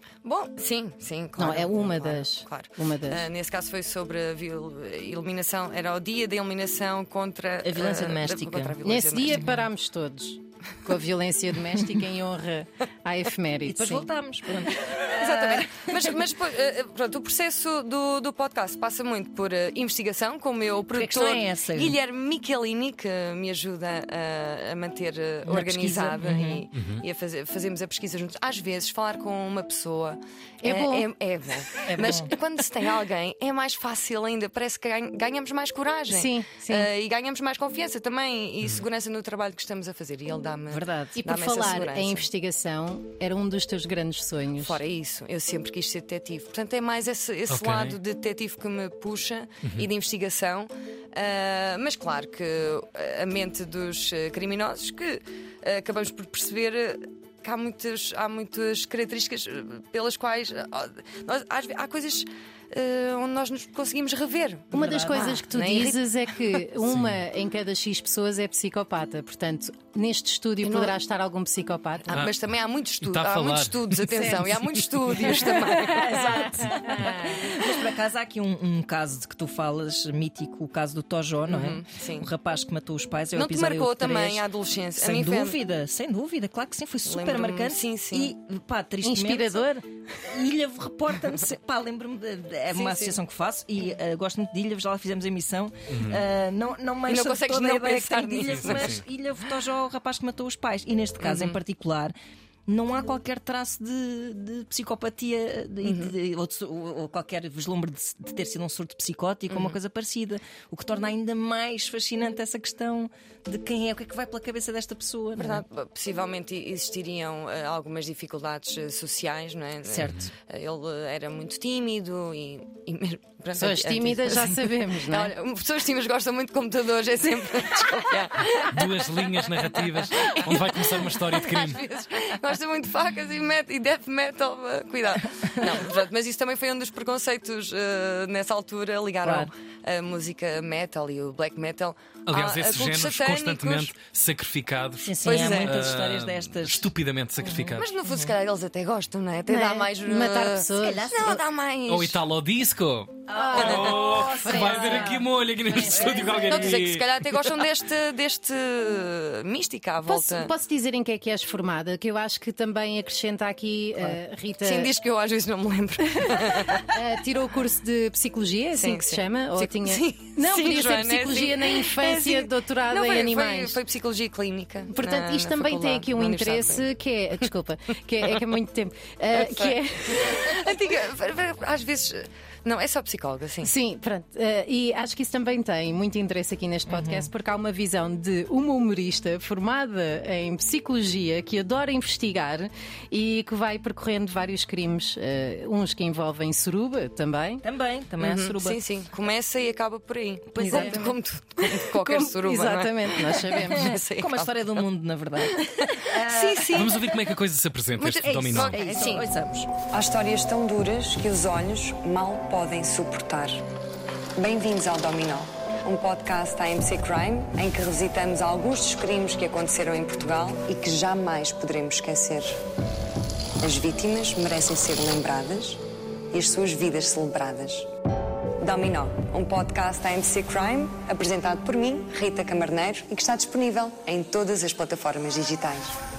Bom, sim, sim, claro. Não, é uma claro, das. Claro. Uma das. Ah, nesse caso foi sobre a vil- eliminação, era o dia da eliminação contra A violência ah, doméstica. contra a Nesse violência dia doméstica. parámos todos com a violência doméstica em honra à efeméride. E depois sim. voltámos. Pronto. Exatamente. Mas, mas, pô, ah, pronto, o processo do, do podcast passa muito por ah, investigação, com o meu a questão produtor é essa? Guilherme Michelini, que me ajuda a, a manter ah, organizada uhum. e, e a fazer, fazemos a pesquisa juntos. Às vezes, falar com uma pessoa É ah, bom. É, é bom. Mas quando se tem alguém, é mais fácil ainda. Parece que ganha- ganhamos mais coragem. Sim, sim. Ah, e ganhamos mais confiança também e segurança no trabalho que estamos a fazer. E ele dá-me. Verdade. E por dá-me essa falar segurança. em investigação, era um dos teus grandes sonhos. Fora isso, eu sempre quis ser detetive. Portanto, é mais esse, esse Ok. Uhum. lado de detetive que me puxa e de investigação. Ah, mas claro que ah, a mente dos ah, criminosos, que ah, acabamos por perceber. ah, que Há muitas, há muitas características ah, pelas quais ah, nós- às ve- há coisas ah, onde nós nos conseguimos rever. Uma das coisas que tu Ah, nem dizes é que uma em cada X pessoas é psicopata. Portanto, neste estúdio Eu não- poderá estar algum psicopata. Ah, mas também há muitos E estudos, tá a há falar. muitos estudos, atenção, e há muitos estúdios também. Mas por acaso há aqui um, um caso de que tu falas, mítico, o caso do Tojo, não Uhum, é? sim. O rapaz que matou os pais. É o Não te episódio marcou 3. também a adolescência? a Sem mim foi- dúvida, sem dúvida, claro que sim, foi super É Lembro-me, marcante. sim, sim. E pá, tristemente. Inspirador? Ilha reporta-me, se- pá, lembro-me, de- de- é Sim, uma sim. associação que faço e ah, gosto muito de Ilhavo, já lá fizemos a emissão. Ah, não, não me E não encha de consegues toda a não ideia que pensar tem de Ilhavo, nisso. Uhum. mas Ilhavo Tojo é o rapaz que matou os pais. E neste caso em particular. não há qualquer traço de, de psicopatia de- de- Uhum. ou, de- ou qualquer vislumbre de, de ter sido um surto psicótico Uhum. ou uma coisa parecida. O que torna ainda mais fascinante essa questão de quem é, o que é que vai pela cabeça desta pessoa. não é? Verdade, possivelmente existiriam eh, algumas dificuldades eh, sociais, não é? Certo. Eh, Ele era muito tímido e, e mesmo. pronto, Pessoas antes- tímidas já Sim. sabemos, não é? Olha, pessoas tímidas gostam muito de computadores, é sempre a desconfiar. Duas linhas narrativas onde vai começar uma história de Às crime. vezes gosta muito de facas e, met- e death metal. eh, Cuidado. Não, pronto, mas isso também foi um dos preconceitos eh, nessa altura. Ligaram Claro. a música metal e o black metal. Aliás, a- a esses cultos géneros satânicos. constantemente sacrificados. Ah, Sim, sim, Pois há é. muitas histórias ah, destas. Estupidamente sacrificados. Mas no fundo, se calhar eles até gostam, não é? Até Não dá é? mais. eh, Matar pessoas. se calhar Não, dá mais. Ou Italo Disco. Fred. vai haver aqui uma olha aqui no estúdio qualquer Ah. É. Não, quer dizer que dia. se calhar até gostam deste, deste eh, mística à Posso, volta. posso dizer em que é que és formada? Que eu acho que também acrescenta aqui eh, Rita. Sim, diz que eu às vezes não me lembro. eh, tirou o curso de psicologia, é assim Sim, que se sim. chama? Ou Psico- tinha... Sim, Não, sim, podia Joana, ser é psicologia assim. na infância, É assim. doutorado Não, foi- em foi- animais. Foi, Ah, psicologia clínica. Portanto, na- isto na também tem faculdade, aqui um na Universidade interesse que é. Desculpa, que é, é que é muito tempo. eh, que é. Antiga, às vezes. Não, é só psicóloga, sim. Sim, pronto. eh, e acho que isso também tem muito interesse aqui Uhum. neste podcast, porque há uma visão de uma humorista formada em psicologia que adora investigar e que vai percorrendo vários crimes, eh, uns que envolvem suruba também. Também, também há suruba. Uhum. Hum, Sim, sim. Começa e acaba por aí. Pois como, é. como tu- como qualquer Como- suruba. não é? Exatamente, nós sabemos. Começa e Como a acaba. história do mundo, na verdade. Sim, Ah, sim. Vamos ouvir como é que a coisa se apresenta, Mas é este isso, dominó. ok. É isso, Sim. ouçamos. Há histórias tão duras que os olhos mal podem suportar. Bem-vindos ao Dominó, um podcast da MC Crime em que revisitamos alguns dos crimes que aconteceram em Portugal e que jamais poderemos esquecer. As vítimas merecem ser lembradas e as suas vidas celebradas. Dominó, um podcast da MC Crime apresentado por mim, Rita Camarneiro, e que está disponível em todas as plataformas digitais.